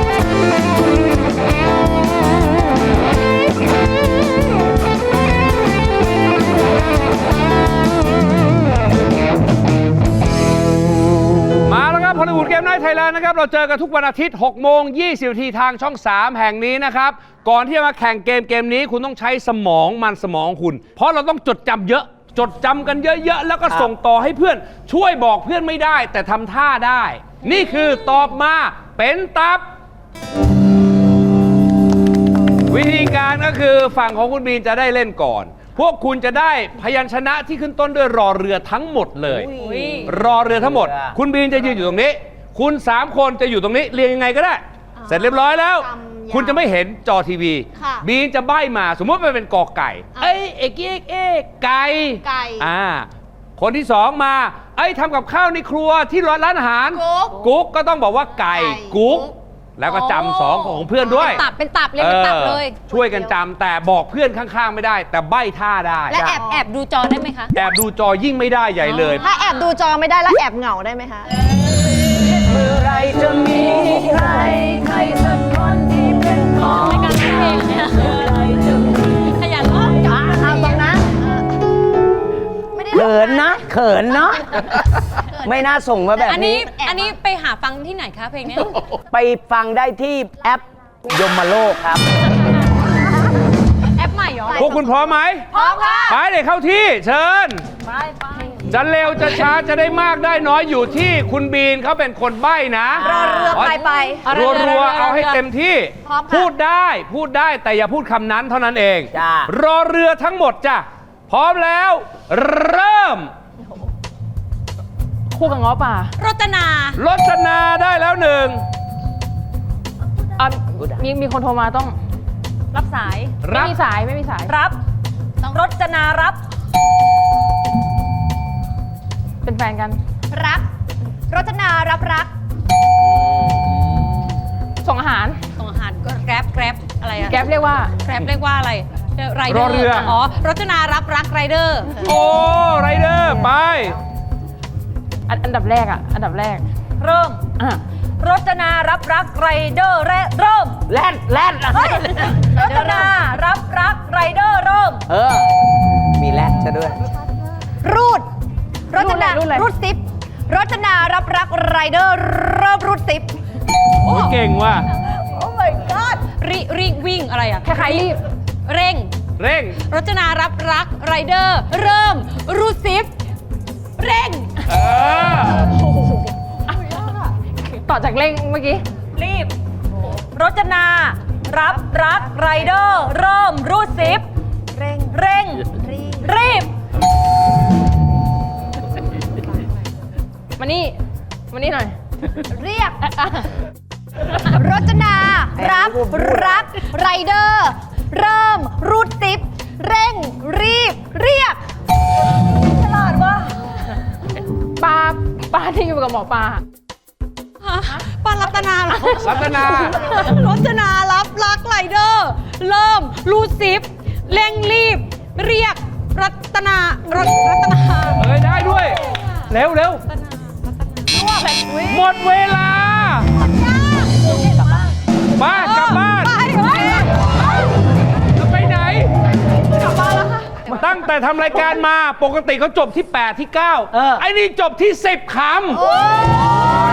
มาแล้วครับฮอลลีวูดเกม i น h t ไทยแลนด์นะครับ เราเจอกันทุกวันอาทิตย์6โมง20นาทีทางช่อง 3 แห่งนี้นะครับ ก่อนที่จะมาแข่งเกมเกมนี้คุณต้องใช้สมองมันสมองคุณ เพราะเราต้องจดจำเยอะ จดจำกันเยอะๆ แล้วก็ส่งต่อให้เพื่อน ช่วยบอกเพื่อนไม่ได้ แต่ทำท่าได้ นี่คือตอบมาเป็นตับ วิธีการก็คือฝั่งของคุณบีนจะได้เล่นก่อน พวกคุณจะได้พยัญชนะที่ขึ้นต้นด้วยรอเรือทั้งหมดเลย รอเรือทั้งหมด คุณบีนจะยืนอยู่ตรงนี้ คุณ3คนจะอยู่ตรงนี้เรียงยังไงก็ได้ เสร็จเรียบร้อยแล้ว จำยาว คุณจะไม่เห็นจอทีวี ค่ะบีนจะใบ้มาสมมติมันเป็นกอไก่ อะเอ้ยเอกเอกเอกไก่ไก่อ่าคนที่สองมา เอ้ยทำกับข้าวในครัวที่ร้านอาหารกุ๊กกุ๊กก็ต้องบอกว่าไก่ไก่กุ๊กกุ๊ก แล้วก็จำสองของเพื่อนด้วย ตับเป็นตับเลยเป็นตับเลย ออช่วยกันจำแต่บอกเพื่อนข้างๆไม่ได้ แต่ใบ้ท่าได้และแอบแอบดูจอได้ไหมคะ แอบดูจอยิ่งไม่ได้ใหญ่เลย ถ้าแอบดูจอไม่ได้แล้วแอบเหงาได้ไหมคะ เมื่อไรจะมีใคร ใครสักคนที่เป็นของ ในการร้องเพลงเนี่ยเมื่อไรจะมีขยันร้องเอาตรงนะไม่ได้เขินนะเขินเนาะไม่น่าส่งมาแบบอันนี้นี้ อันนี้ไปหาฟังที่ไหนคะเพลงเนี้ยไปฟังได้ที่แอปยมโลกครับ แอปใหม่เหรอพวกคุณพร้อมไหมพร้อมค่ะ ไปเด็กเข้าที่ เชิญ ไปไป จะเร็วจะช้าจะได้มากได้น้อยอยู่ที่คุณบีนเขาเป็นคนใบ้นะรอเรือไปไปรัวรัวๆเอาให้เต็มที่ พร้อมค่ะ พูดได้พูดได้แต่อย่าพูดคำนั้นเท่านั้นเอง จ้ารอเรือทั้งหมดจ้ะพร้อมแล้ว เริ่ม คู่กับง้อป่ารจนา รจนาได้แล้วหนึ่ง อะมีมีคนโทรมาต้องรับสายไม่รับมีสายไม่มีสาย รับ รจนารับ เป็นแฟนกัน รักรจนารับรักส่งอาหาร ส่งอาหารก็แกร็บแกร็บอะไรอะแก๊ปเรียกว่า แกร็บเรียกว่าอะไรไรเดรออร์เรืออ๋อรจนารับรักไรเดอร์โอ้ไรเดอร์ไป อันอันดับแรกอะอันดับแรกเริ่มอะรจนารับรักไรเดอร์เริ่มแลดแลดรจนารับรักไรเดอร์เริ่ม เออ มีแลดซะด้วย รูด รจนารูดอะไรรูดอะไรรูดซิปรจนารับรักไรเดอร์เริ่มรูดซิปโอ้ยเก่งว่ะ โอ้ my god รีรีบวิ่งอะไรอะคล้ายๆรีบ เร่ง เร่ง รจนารับรักไรเดอร์ เริ่ม รูดซิป เร่ง เออ ต่อจากเร่งเมื่อกี้ รีบ รจนา รับรักไรเดอร์ เริ่มรูดซิป เร่ง เร่ง รีบ รีบ มานี่ มานี่หน่อย เรียก รจนา รับ รัก ไรเดอร์ เริ่ม รูดซิปเร่ง รีบ เรียก ฉลาดว่ะปลาปลาที่อยู่กับหมอปลา ปารัตนาเหรอรัตนารจนารับรักไรเดอร์ เริ่ม รูดซิปเร่งรีบ เรียก รัตนารรัตนา เอ้ยได้ด้วย เร็วเร็ว หมดเวลา มากลับบ้านไปไปจะไปไหนกลับบ้านแล้วค่ะตั้งแต่ทำรายการมาปกติเขาจบที่ 8 ที่9เออไอ้นี่จบที่ 10 คำ